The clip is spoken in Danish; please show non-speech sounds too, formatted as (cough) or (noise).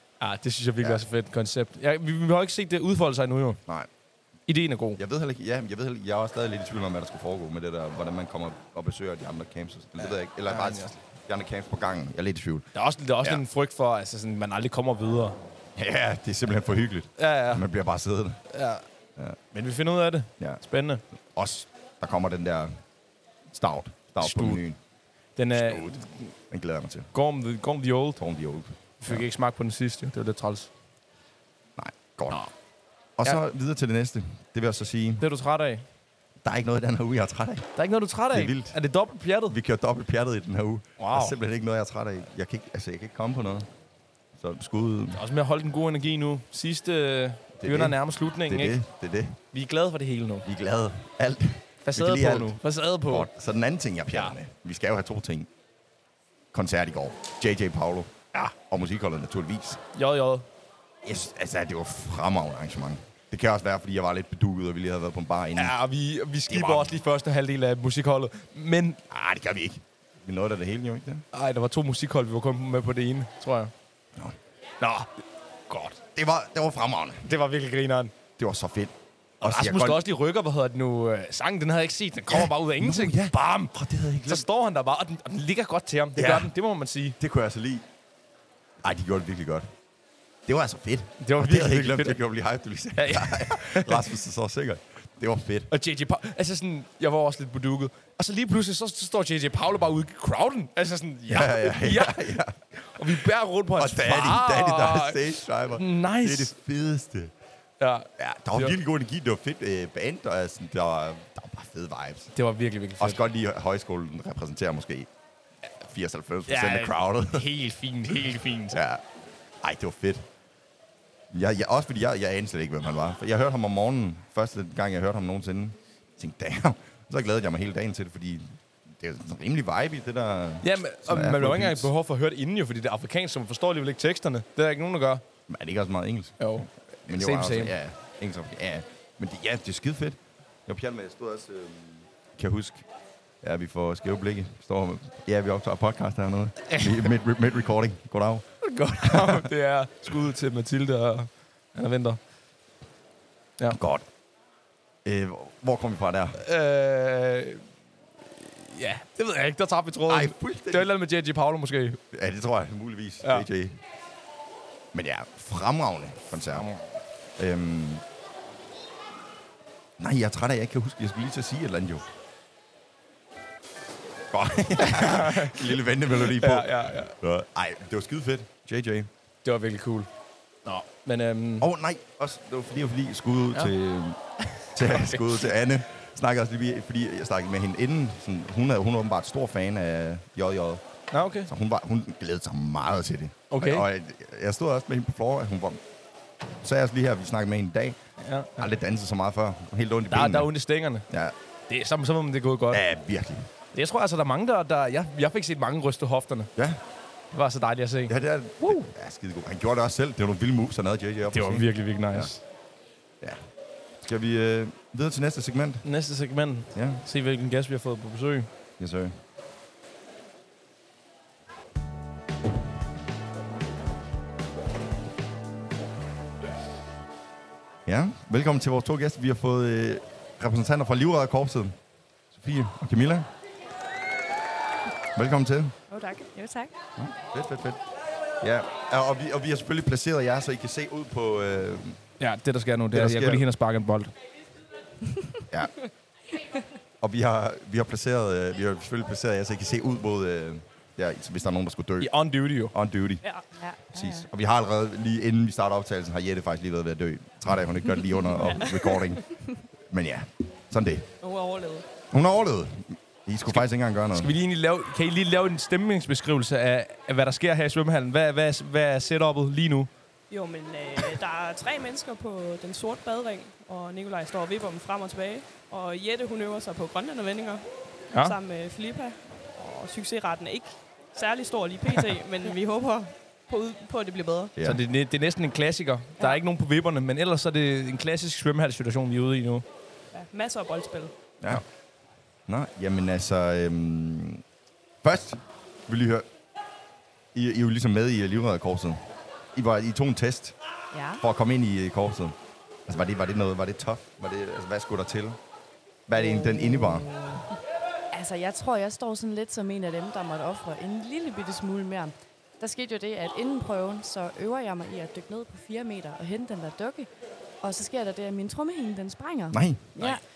Ah, det synes jeg virkelig Ja. ja. også er et fedt koncept. Ja, vi, vi har jo ikke set det udfolde sig endnu, jo. Nej. Ideen er god. Jeg ved heller ikke, ja, jeg ved heller, ikke- jeg er også stadig lidt i tvivl om, hvad der skulle foregå med det der, hvordan man kommer og besøger de andre camps. og sådan- Det ved jeg ikke. Eller Ja, bare men jeg også. de andre camps på gangen. Jeg er lidt i tvivl. (laughs) Der er også, der er også Ja. ja. en frygt for, at altså sådan, man aldrig kommer videre. Ja, det er simpelthen for hyggeligt. Ja, ja, Man bliver bare siddende. ja. Ja. Men vi finder ud af det. Ja. Spændende. Også, der kommer den der stout. Stout på Stout. menuen. Den er Stout. Den glæder jeg mig til. Gorm the, Gorm the Old. Torn de Old. Vi fik ikke smagt på den sidste. jo. Det var lidt træls. Nej, godt. Og så videre til det næste. Det vil jeg så sige, Det er du træt af. der er ikke noget i den her uge, jeg er træt af. Der er ikke noget, du er træt af. Det er vildt. Er det dobbelt pjattet? Vi kører dobbelt pjattet i den her uge. Wow. Der er simpelthen ikke noget, jeg er træt af. Jeg kan ikke, altså, jeg kan ikke komme på noget. Så skud. ud. Også med at holde den gode energi nu. Sidste øh, begynder det. at nærme slutningen, Det er ikke? det. Det er det. Vi er glade for det hele nu. Vi er glade. Alt. Facade Vi kan lide på alt. nu. Facade på. Godt. Så den anden ting, jeg pjatter Ja. med. Vi skal jo have to ting. Koncert i går. J.J. Paolo. Ja. Og musikholdet naturligvis. JJ. Jeg synes, altså, det var et fremragende arrangement. Det kan også være, fordi jeg var lidt bedugget, og vi lige havde været på en bar inden. Ja, og Ah, vi, vi skipper var- også lige første halvdel af musikholdet. Men Nej, Ah, det gør vi ikke. Vi nåede da det hele, jo ikke det? ej, der var to musikhold, vi var kun med på det ene, tror jeg. Nå. Nå, godt. Det var, det var fremragende. Det var virkelig grineren. Det var så fedt. Og jeg Rasmus godt- skal også lige rykker, hvad hedder det nu? øh, Sangen, den havde jeg ikke set. Den kommer Ja. bare ud af ingenting. Nå, ja. Bam! Åh, det havde jeg ikke Så glemt. står han der bare, og den, og den ligger godt til ham. Det Ja. gør den, det må man sige. Det kunne jeg altså lide. Ej, de gjorde det virkelig godt. Det var altså fedt. Det var Og virkelig, det havde jeg virkelig glemt. fedt. Det gjorde mig lige hype, du lige sagde. Ja, (laughs) ja. Rasmus er så sikkert. Det var fedt. Og J.J. Pa- altså sådan, jeg var også lidt bedukket. Og så lige pludselig, så, så står J.J. Paolo bare ude i crowden. Altså sådan, ja, ja, ja. ja. ja. Og vi bærer rundt på Og hans Daddy, far. Daddy, der er stage driver. Nice. Det er det fedeste. Ja, Ja, der var Det var- virkelig god energi. Det var fedt øh, band, og sådan, der, var, der var bare fede vibes. det var virkelig, virkelig fedt. Også godt lige, at højskolen repræsenterer måske 94 procent af crowdet. helt fint, helt (laughs) fint. ja. Ej, det var fedt. Jeg, jeg, også fordi jeg, jeg anede slet ikke, hvem han var. For jeg hørte ham om morgenen, første gang jeg hørte ham nogensinde. Jeg tænkte, damn. Så glædede jeg mig hele dagen til det, fordi det er sådan rimelig vibe i det der... Ja, men, og er man har jo ikke Afrobeats. engang behov for at høre det inden jo, fordi det er afrikansk, så man forstår alligevel ikke teksterne. Det er der ikke nogen, der gør. Men Er det ikke også meget engelsk? Jo. (laughs) Men Same, også, same. Ja, engelsk og- ja. Men det, ja, det er skide fedt. Jeg var pjat med, jeg stod også, øh, kan jeg huske, ja, vi får skæve blikke. Står, med- ja, vi optager podcast (laughs) hernede. Vi- Midt, midt recording. Goddag. Godt. det er skud til Mathilde og Anna Vinter. Godt. Øh, hvor- hvor kom vi fra der? Øh, ja, det ved jeg ikke. Der tabte vi tråden. Ej, det var et fuldstændig. eller andet med J.J. Paolo måske. Ja, det tror jeg muligvis. Ja. Ja. JJ. Men ja, fremragende koncert. Øhm, nej, jeg er træt af, at jeg ikke kan huske, jeg skulle lige til at sige et eller andet jo. Godt. (laughs) Lille ventemelodi på. Ja, ja, ja. Nå, Ej, det var skide fedt. JJ. Det var virkelig cool. Nå. Men øhm, Åh, oh, nej. Også, det var fordi, jeg lige skud ud ja. Ja. til, (laughs) til, skud ud til Anne. Snakkede også lige, fordi jeg snakkede med hende inden. Sådan, hun, er, hun er åbenbart stor fan af JJ. nå, okay. Så hun, var, hun glædede sig meget til det. Okay. Og, og jeg, jeg stod også med hende på floor, at hun var... Så er jeg også lige her, vi snakkede med hende i dag. Ja, ja. Jeg har aldrig danset så meget før. Jeg var Helt ondt i Der, er- benene. der er ondt i stængerne. ja, Det er som, som om det er gået godt. ja, virkelig. Jeg tror altså, der er mange, der... der jeg, jeg fik set mange ryste hofterne. Ja. Det var så dejligt at se. Ja, det er, det er skidegod. Han gjorde det også selv. Det var nogle vilde moves, han havde JJ op Det på var scenen. virkelig, virkelig nice. Ja. Skal vi øh, videre til næste segment? Ja. Næste segment. Ja, Se, hvilken gæst vi har fået på besøg. yes, sir. Ja, velkommen til vores to gæster. Vi har fået øh, repræsentanter fra Livredderkorpset. Sofie og Camilla. Velkommen til. Jo, tak. Jo, tak. Fedt, fedt, fedt. Ja, og- og vi, og vi har selvfølgelig placeret jer, så I kan se ud på... Øh, Ja, det der sker nu, det, Det, det er, der jeg går sker. lige hen og sparker en bold. ja. Og vi har, vi har placeret, øh, vi har selvfølgelig placeret jer, så I kan se ud mod... Øh, ja, hvis der er nogen, der skulle dø. I on duty jo. On duty. Ja. ja. Præcis. Og vi har allerede, lige inden vi starter optagelsen, har Jette faktisk lige været ved at dø. Træt af, at hun ikke gør det lige under op- recording. Men ja, sådan det. Nogen overlevede. Hun har overlevet. I skulle faktisk ikke engang gøre noget. Skal vi lige egentlig lave, kan I lige lave en stemningsbeskrivelse af, af hvad der sker her i svømmehallen? Hvad, hvad, hvad er setup'et lige nu? Jo, men øh, der er tre mennesker på den sorte badring, og Nikolaj står og vipper dem frem og tilbage. Og Jette, hun øver sig på grønlændervendinger Ja. ja. sammen med Filippa. Og succesretten er ikke særlig stor lige (laughs) pt, men vi håber på, ud- på at det bliver bedre. Ja. Så det, er næ- det er næsten en klassiker. Der er ikke nogen på vipperne, men ellers er det en klassisk svømmehalssituation, vi er ude i nu. Ja. Masser af boldspil. Ja. Nå, jamen altså... Øhm, først vil I høre... I, I er jo ligesom med i øh, livredderkorpset. I, var, I tog en test Ja. for at komme ind i øh, korpset. Altså, var det, var det noget? Var det tough? Var det, altså, hvad skulle der til? Hvad er det egentlig, den indebar? Altså, jeg tror, jeg står sådan lidt som en af dem, der måtte ofre en lille bitte smule mere. Der skete jo det, at inden prøven, så øver jeg mig i at dykke ned på 4 meter og hente den der dukke. Og så sker der det, at min trommehinde, den springer. Nej. Ja.